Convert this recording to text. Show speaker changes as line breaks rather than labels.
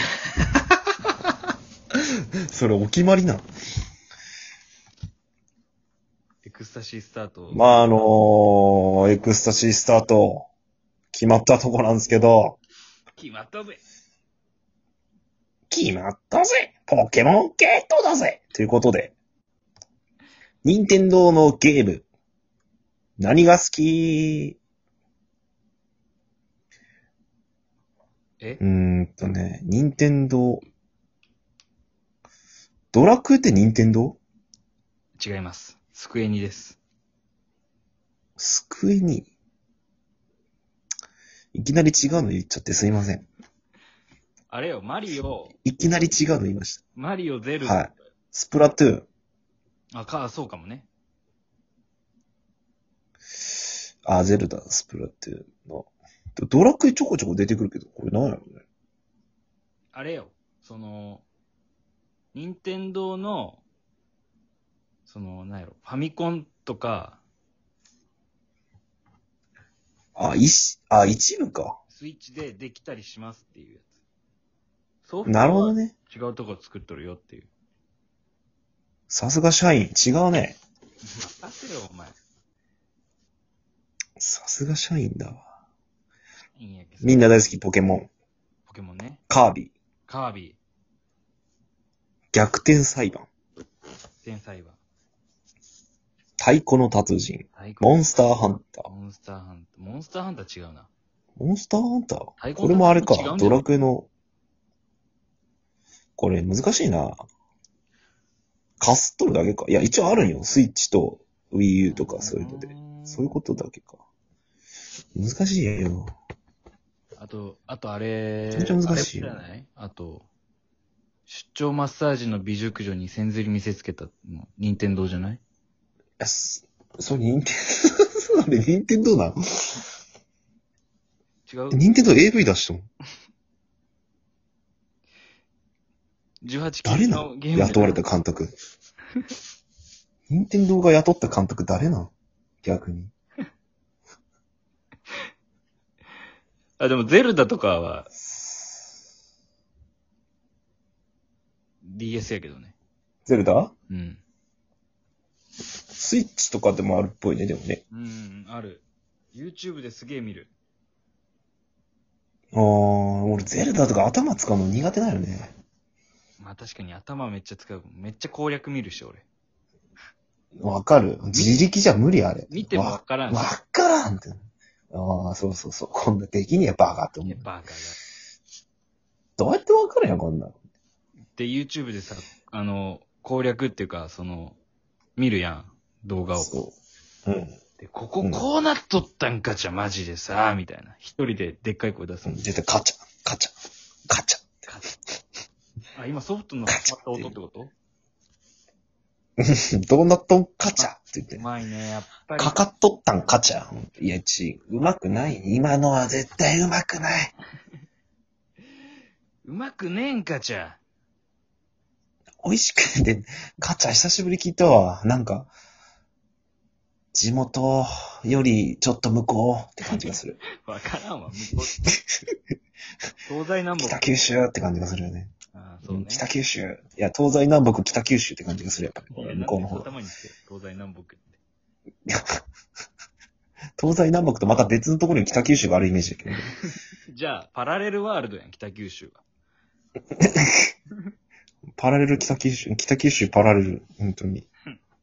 それお決まりなん。
エクスタシースタート。
まあ、あのー、エクスタシースタート、決まったとこなんですけど、
決まったぜ。
決まったぜポケモンゲットだぜということで、任天堂のゲーム、何が好き
え
うーんとね、任天堂。ドラクエって任天堂
違います。スクエニです。
スクエニ。いきなり違うの言っちゃってすいません。
あれよ、マリオ、
いきなり違うの言いまし
マリオゼル
た。
ダ。
はい。スプラトゥーン。
あ、か、そうかもね。
あ、ゼルダ、スプラトゥーンの。ドドラクエちょこちょこ出てくるけど、これ何やろうね。
あれよ、その、任天堂の、その、なんやろ、ファミコンとか、
あ、いし、あ、一部か。
スイッチでできたりしますっていうやつ。ソフト
なるほど
は
ね。
違うとこ作っとるよっていう。
さすが社員。違うね。
任せよ、お前。
さすが社員だわ。
いいんやけど。
みんな大好きポケモン。
ポケモンね。
カービィ。
カービィ、
逆転裁判。
天才は。
太鼓の達人。
太鼓
モンスターハンター。
モンスターハンター。モンスターハンター違うな。
モンスターハンター
太鼓の達人
これもあれか
違う。んじゃ
ド
ない
ラクエの。これ難しいな。かすっとるだけか。いや、一応あるんよ。スイッチと Wii U とかそういうので。
ーん
そういうことだけか。難しいよ。
あと、あとあれ、
めちゃめちゃ難しい
あれじゃないあと、出張マッサージの美熟女に千鶴見せつけた、もう、任天堂じゃない
いや、そそれ、任天堂、 それ、任天堂なの
違う
任天堂 AV 出したの
?18
誰
禁
な
の
の
ゲームじゃない
雇われた監督。 任天堂が雇った監督誰なの逆に。
あ、でもゼルダとかは、DS やけどね。
ゼルダ
うん。
スイッチとかでもあるっぽいね、でもね。
うん、ある。YouTube ですげえ見る。
あー、俺ゼルダとか頭使うの苦手だよね。
まあ確かに頭めっちゃ使う。めっちゃ攻略見るし、俺。
わかる。自力じゃ無理あれ。
見てもわからん。
わからんって。ああ、そうそうそう。こんなできねえバカって思
ね
う。
バカが。
どうやってわかるんや、こんなの。
で、YouTube でさ、あの、攻略っていうか、その、見るやん、動画を。
そう。うん。
で、ここ
うん
こうなっとったんかじゃ、マジでさ、みたいな。一人ででっかい声出すの。
出て、カチャ、カチャ、カチ
あ、今ソフトのハマった音ってこと
ャ。 どうなっとんカチャって言って
う。まいね、やっぱり。
かかっとったんカチャ。いや、ち、うまくない。今のは絶対うまくない。
うまくねえんかじゃ。
美味しくて、カチャ久しぶり聞いたわ。なんか、地元よりちょっと向こうって感じが する。
わからんわ、向こう。東西 南北
北。九州って感じがするよね。
あそうね。
北九州。いや、東西南北、北九州って感じがする。やっぱ
ごめ
り
んな
向こうの方 が。
頭にして、東西南北って。
いや東西南北とまた別のところに北九州があるイメージだけど。
じゃあ、パラレルワールドやん、北九州は。
パラレル北九州、北九州パラレル、本当に。